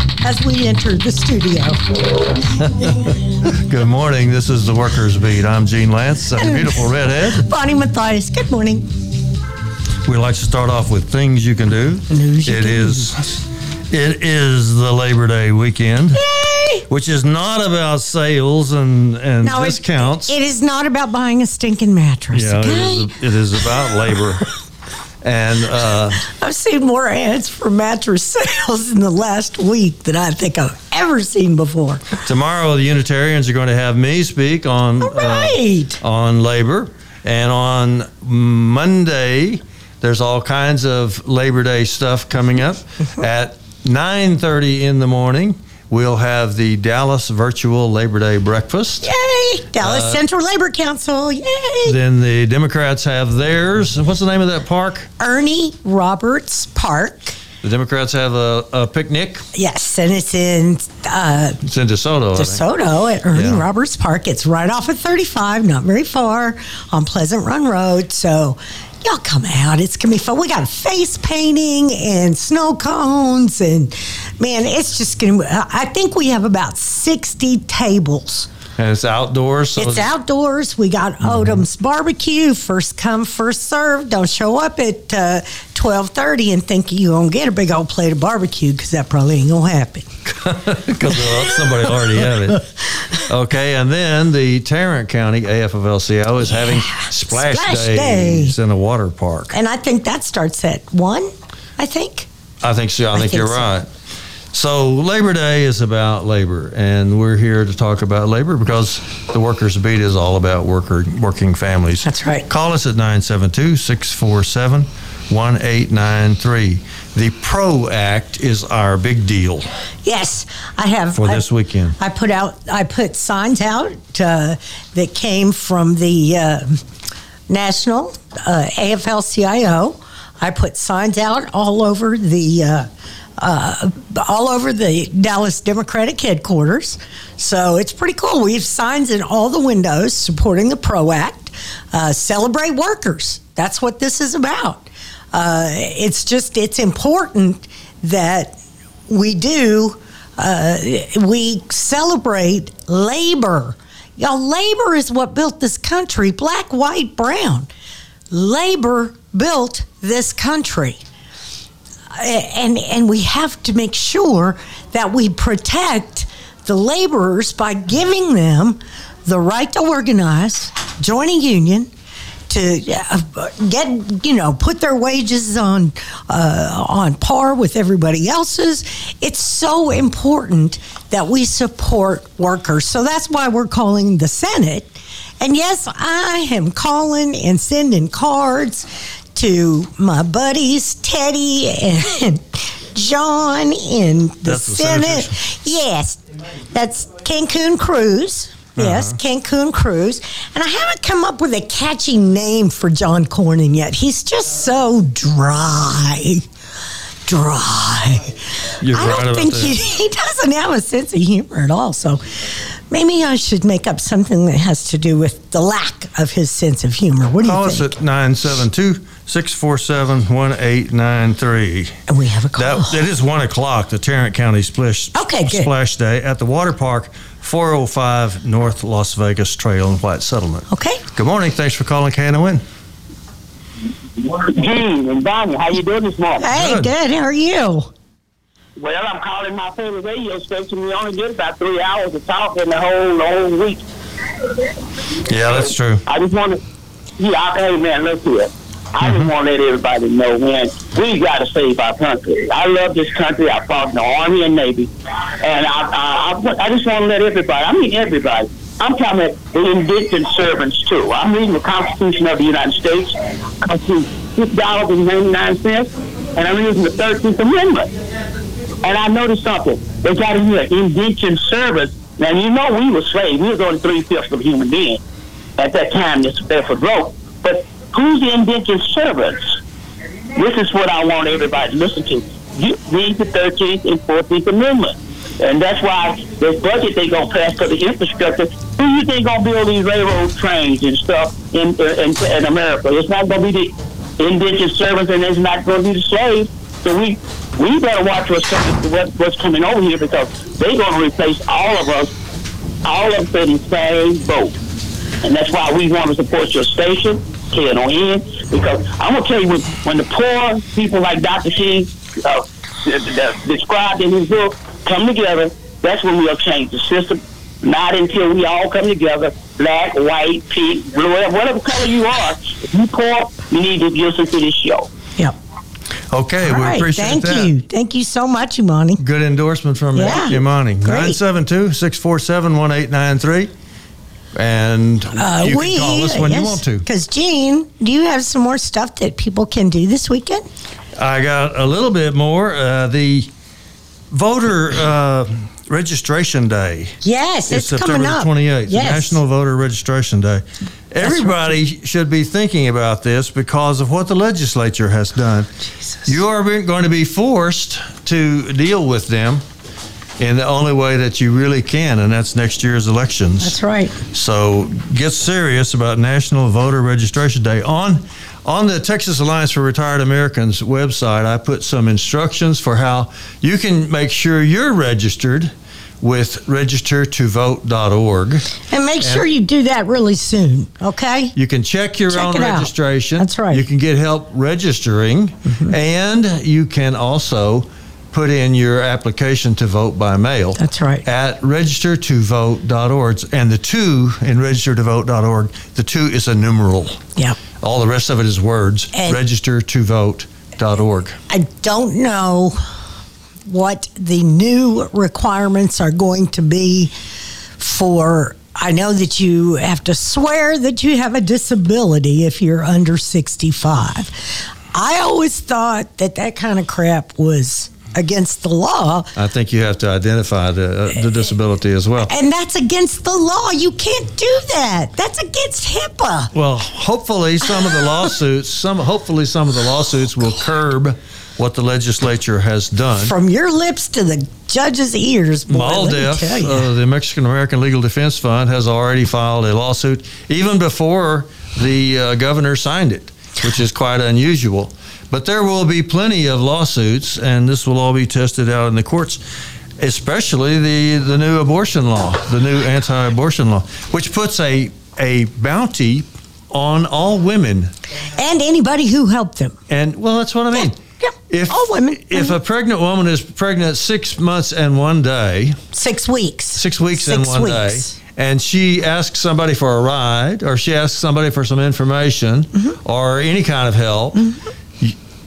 as we enter the studio. Good morning. This is the Workers Beat. I'm Gene Lantz, a beautiful redhead. Bonnie Matthias, good morning. We like to start off with things you can do. News It is- It is the Labor Day weekend, Yay! which is not about sales and and No, it- discounts. It is not about buying a stinking mattress. yeah, it okay? is, it is about labor. and uh, I've seen more ads for mattress sales in the last week than I think I've ever seen before. tomorrow, the Unitarians are going to have me speak on All uh, on labor, and on Monday there's all kinds of Labor Day stuff coming up. At 9:30 in the morning, we'll have the Dallas Virtual Labor Day Breakfast. Yay! Dallas Uh, Central Labor Council. Yay! Then the Democrats have theirs. What's the name of that park? Ernie Roberts Park. The Democrats have a, a picnic. Yes, and it's in uh, It's in DeSoto. DeSoto at Ernie Yeah. Roberts Park. It's right off of 35, not very far on Pleasant Run Road. So y'all come out. It's going to be fun. We got face painting and snow cones. And man, it's just going to, I think we have about 60 tables. And it's outdoors. So It's outdoors. We got Mm-hmm. Odom's barbecue. First come, first serve. Don't show up at uh, twelve thirty and think you gonna get a big old plate of barbecue because that probably ain't gonna happen. because somebody already have it. Okay, and then the Tarrant County AFL-CIO is having splash, Splash days Day. in a water park. And I think that starts at one. I think. I think so. I, think, think you're so. right. So Labor Day is about labor, and we're here to talk about labor because the Workers Beat is all about worker working families. That's right. Call us at 972-647-1893. The PRO Act is our big deal Yes, I have. for I, this weekend. I put out. I put signs out uh, that came from the uh, national uh, AFL-CIO. I put signs out all over the. Uh, uh, all over the Dallas Democratic headquarters. So it's pretty cool. We have signs in all the windows supporting the PRO Act. Uh, celebrate workers. That's what this is about. Uh, it's just, it's important that we do, uh, we celebrate labor. Y'all, labor is what built this country black, white, brown. Labor built this country and and we have to make sure that we protect the laborers by giving them the right to organize, join a union, to uh, get you know put their wages on uh, on par with everybody else's. It's so important that we support workers. So that's why we're calling the Senate. And yes, I am calling and sending cards to my buddies Teddy and John in the That's Senate. senators? yes, that's Cancun Cruz. Yes, uh-huh. Cancun Cruz. And I haven't come up with a catchy name for John Cornyn yet. He's just so dry. Dry. You're I don't about think that. he, he doesn't have a sense of humor at all. So maybe I should make up something that has to do with the lack of his sense of humor. What do Call you us at 972-647-1893. and we have a call. That, it is 1 o'clock, the Tarrant County Splash, Okay. Splash Day at the Water Park, 405 North Las Vegas Trail in White Settlement. okay. Good morning. Thanks for calling KNON. Gene and Bonnie, how you doing this morning? Hey, Good. good. How are you? Well, I'm calling my favorite radio station. We only get about three hours of talk in the whole the whole week. Yeah, that's true. I just want to, yeah, hey man, look here. I just mm-hmm. want to let everybody know, man, we got to save our country. I love this country. I fought in the Army and Navy, and I, I, I, I just want to let everybody. I mean everybody. I'm talking about the indentured servants too. I'm reading the Constitution of the United States, Constitution six dollars and ninety nine cents, and I'm reading the Thirteenth Amendment. And I noticed something. They got in here indentured servants. Now you know we were slaves. We was only three fifths of a human being at that time. This therefore broke. But who's the indentured servants? This is what I want everybody to listen to. You read the 13th and 14th Amendment. And that's why the budget they gonna pass for the infrastructure. Who you think gonna build these railroad trains and stuff in uh, in, in America? It's not gonna be the indentured servants, and it's not gonna be the slaves. So we we better watch what's coming, what, what's coming over here because they're going to replace all of us, all of us in the same boat. And that's why we want to support your station, KNON, because I'm going to tell you, when, when the poor people like Dr. King uh, described in his book come together, that's when we'll change the system. Not until we all come together, black, white, pink, blue, whatever color you are. If you poor, you need to listen to this show. Yep. Okay, All we right. appreciate Thank that. Thank you. Thank you so much, Imani. Good endorsement from Yeah, Imani. great. 972 647 1893. And Uh, you we, can call us when you want to. Because, Gene, do you have some more stuff that people can do this weekend? I got a little bit more. Uh, the voter uh, registration day. Yes, it's, September coming up. 28th, Yes. National Voter Registration Day. Everybody should be thinking about this because of what the legislature has done. You are going to be forced to deal with them in the only way that you really can, and that's next year's elections. That's right. So get serious about National Voter Registration Day. On on the Texas Alliance for Retired Americans website, I put some instructions for how you can make sure you're registered with registertovote.org. And make sure you do that really soon, okay? You can check your Check own it out. registration. That's right. Mm-hmm. You can get help registering, and you can also put in your application to vote by mail. That's right. At registertovote.org. And the two in registertovote.org, the two is a numeral. Yeah. All the rest of it is words. And- registertovote.org. I don't know what the new requirements are going to be for. I know that you have to swear that you have a disability if you're under 65. I always thought that that kind of crap was against the law, I think you have to identify the, uh, the disability as well. and that's against the law. You can't do that. That's against HIPAA. Well, hopefully some of the lawsuits, some hopefully some of the lawsuits will curb what the legislature has done. From your lips to the judge's ears, boy, MALDEF, tell you. uh, the Mexican American Legal Defense Fund, has already filed a lawsuit even before the uh, governor signed it, which is quite unusual. But there will be plenty of lawsuits, and this will all be tested out in the courts, especially the, the new abortion law, the new anti abortion law, which puts a, a bounty on all women. and anybody who helped them. And, well, that's what I mean. Yeah, If, all women. if a pregnant woman is pregnant six months and one day, Six weeks. six weeks Six in one weeks. day, and she asks somebody for a ride, or she asks somebody for some information, Mm-hmm. or any kind of help, y-